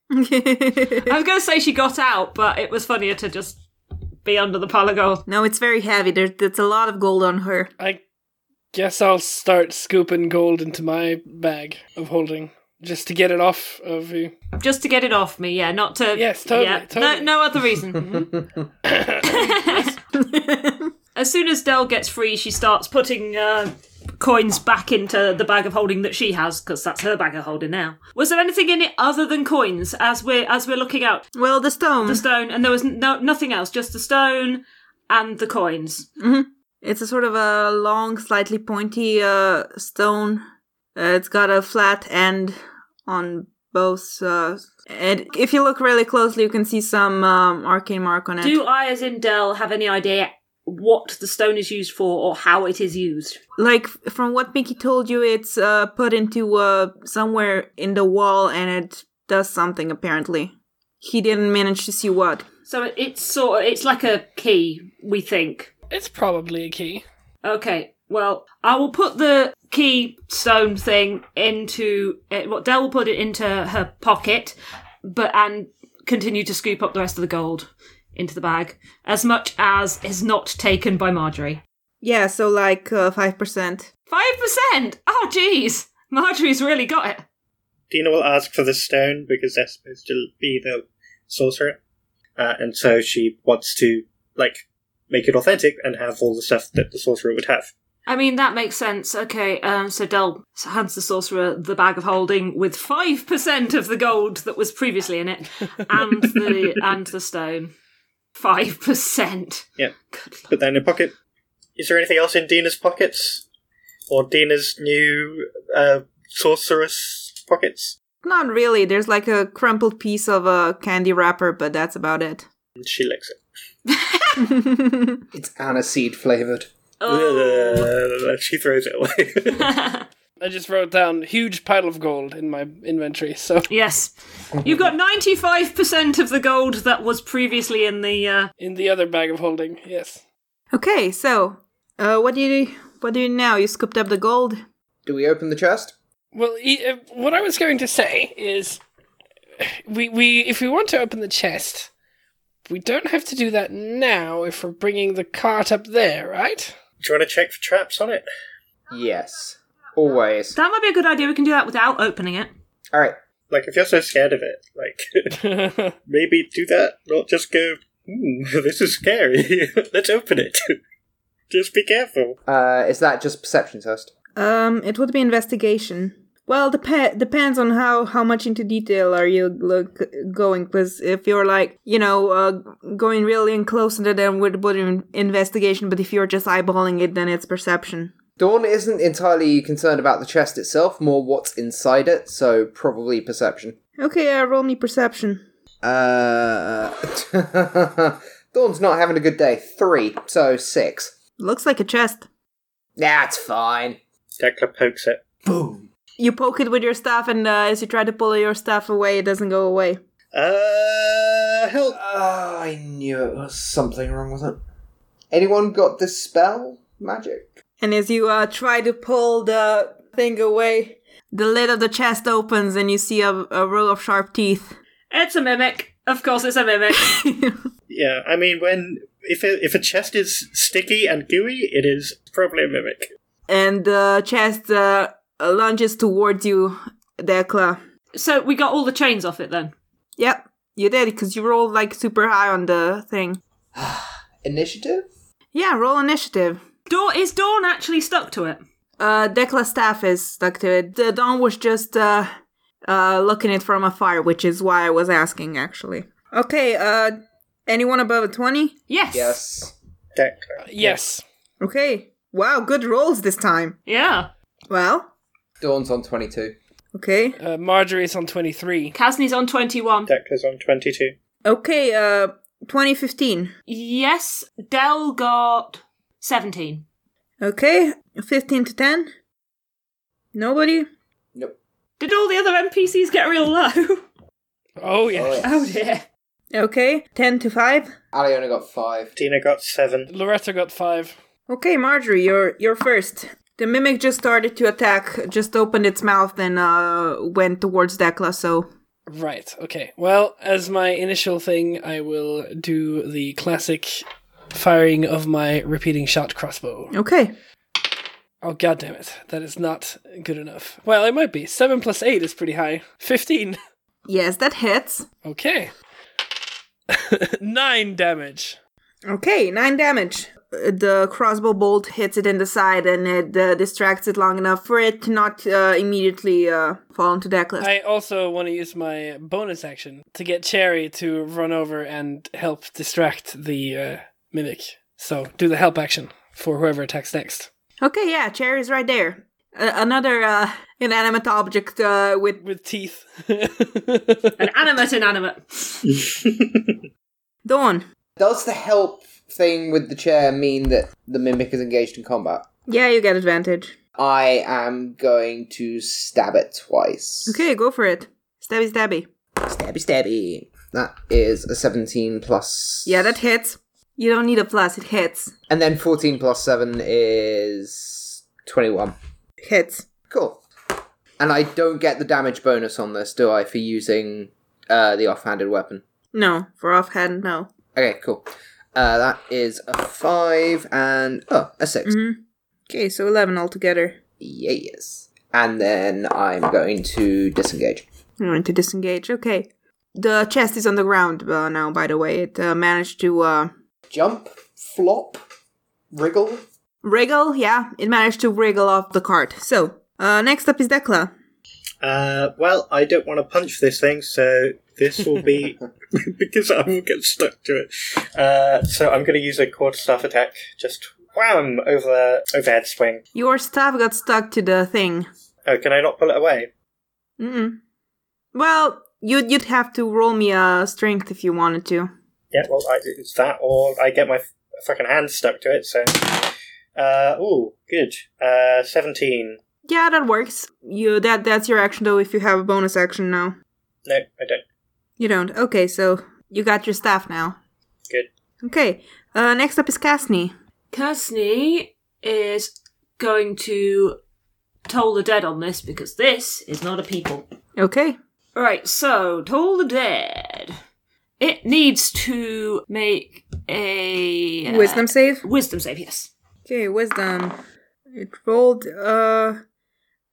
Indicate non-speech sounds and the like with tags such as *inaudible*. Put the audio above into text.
was going to say she got out, but it was funnier to just be under the pile of gold. no, it's very heavy. There's that's a lot of gold on her. I guess I'll start scooping gold into my bag of holding just to get it off of you. Just to get it off me, yeah, not to. Yes, totally, yeah, totally. No, no other reason. *laughs* as soon as Dell gets free, she starts putting uh, coins back into the bag of holding that she has, because that's her bag of holding now. Was there anything in it other than coins? As we're as we're looking out, Well, the stone. the stone, and there was no nothing else, just the stone and the coins. it's a sort of a long, slightly pointy uh, stone. Uh, it's got a flat end on both. Uh, and if you look really closely, you can see some um, arcane mark on it. Do I, as in Dell, have any idea what the stone is used for or how it is used? like from what Mickey told you, it's uh, put into uh, somewhere in the wall, and it does something. Apparently, he didn't manage to see what. So it- it's sort of, it's like a key, we think. It's probably a key. Okay, well, I will put the key stone thing into it. What Dell will put it into her pocket, but and continue to scoop up the rest of the gold into the bag as much as is not taken by Marjorie. Yeah, so like uh, five percent. Five percent. Oh, jeez, Marjorie's really got it. Dina will ask for the stone because they're supposed to be the sorcerer, uh, and so she wants to like make it authentic and have all the stuff that the sorcerer would have. I mean, that makes sense. Okay, um, so Del hands the sorcerer the bag of holding with 5% of the gold that was previously in it and the and the stone. 5%. Yeah, Good lord. put that in your pocket. Is there anything else in Dina's pockets or Dina's new uh, sorceress pockets? Not really. There's like a crumpled piece of a candy wrapper, but that's about it. *laughs* And she licks it. it's aniseed flavoured. Oh. Uh, *laughs* she throws it away. I just wrote down huge pile of gold in my inventory, so Yes. You've got 95% of the gold that was previously in the. Uh... in the other bag of holding, yes. Okay, so uh, what do you what do you now? You scooped up the gold. Do we open the chest? Well, e- uh, what I was going to say is, we we if we want to open the chest, we don't have to do that now if we're bringing the cart up there, right? Do you want to check for traps on it? Yes. Always. That might be a good idea. We can do that without opening it. Alright, Like, if you're so scared of it, like, *laughs* maybe do that. Not just go, hmm, *laughs* this is scary. *laughs* Let's open it. just be careful. uh, is that just perception test? Um, it would be investigation. Well, dep- depends on how how much into detail are you look going. Because if you're like you know uh, going really in close into them would would in- investigation, but if you're just eyeballing it, then it's perception. Dawn isn't entirely concerned about the chest itself, more what's inside it, so probably perception. Okay, uh, roll me perception. *laughs* Uh. Dawn's not having a good day. Three, so six. Looks like a chest. That's fine. Dekla pokes it. Boom. You poke it with your staff, and uh, as you try to pull your staff away, it doesn't go away. Uh, help. I knew it was something wrong with it. Anyone got this spell magic? And as you uh, try to pull the thing away, the lid of the chest opens, and you see a, a row of sharp teeth. *laughs* It's a mimic. Of course, it's a mimic. Yeah, I mean, when if a, if a chest is sticky and gooey, it is probably a mimic. and the chest uh, lunges towards you, Decla. so we got all the chains off it then. Yep, you did because you rolled like super high on the thing. Initiative? Yeah, roll initiative. Dawn is Dawn actually stuck to it? Uh, Decla's staff is stuck to it. The Dawn was just uh, uh, looking it from afar, which is why I was asking actually. Okay, uh, anyone above a twenty? Yes. Yes. *laughs* Dekla. Yes. Okay, wow, good rolls this time. Yeah. Well, Dawn's on 22. okay, Uh, Marjorie's on 23. Casney's on twenty-one. Dekla's on 22. okay. Uh, twenty fifteen. Yes. Dell got seventeen. Okay, fifteen to ten. Nobody. Nope. Did all the other NPCs get real low? *laughs* Oh, yes. oh dear. Okay, 10 to 5. Ali only got 5. Dina got 7. Loretta got 5. Okay, Marjorie, you're you're first. The mimic just started to attack, just opened its mouth and uh went towards Dekla, so Right, okay. Well, as my initial thing, I will do the classic firing of my repeating shot crossbow. okay. Oh, god damn it. That is not good enough. Well, it might be. 7 plus 8 is pretty high. 15. Yes, that hits. Okay. *laughs* 9 damage. Okay, 9 damage. Uh, The crossbow bolt hits it in the side and it uh, distracts it long enough for it to not uh, immediately uh, fall into Dekla. I also want to use my bonus action to get Cherry to run over and help distract the uh, mimic. So, do the help action for whoever attacks next. Okay, yeah, Cherry's right there. Uh, another uh, inanimate object uh, with With teeth. *laughs* An animate inanimate. Dawn. Does the help thing with the chair mean that the mimic is engaged in combat? Yeah, you get advantage. I am going to stab it twice. Okay, go for it. Stabby, stabby. Stabby, stabby. That is a 17 plus. Yeah, that hits. You don't need a plus, it hits. And then 14 plus 7 is 21. Hits. Cool. And I don't get the damage bonus on this, do I, for using uh, the offhanded weapon? No, for offhand, no. Okay, cool. Uh, that is a 5 and. Oh, a 6. Okay, so 11 altogether. Yes. And then I'm going to disengage. I'm going to disengage. Okay. The chest is on the ground uh, now, by the way. It uh, managed to uh, Jump, flop, wriggle. wriggle. Yeah, it managed to wriggle off the cart. So, uh, next up is Dekla. Uh, well, I don't want to punch this thing, so this will be. *laughs* because I will get stuck to it. Uh, so I'm going to use a quarterstaff attack. Just wham! Over, overhead swing. Your staff got stuck to the thing. Oh, can I not pull it away? Mm-mm. Well, you'd, you'd have to roll me a strength if you wanted to. Yeah, well, I, it's that, or I get my f- fucking hand stuck to it. So, uh, oh, good. Uh, seventeen. Yeah, that works. You that that's your action though. If you have a bonus action now, No, I don't. you don't. Okay, so you got your staff now. Good. Okay. Uh, next up is Casney. Casney is going to toll the dead on this because this is not a people. Okay. Right, so toll the dead. It needs to make a uh, Wisdom save. Wisdom save, yes. Okay, wisdom. It rolled uh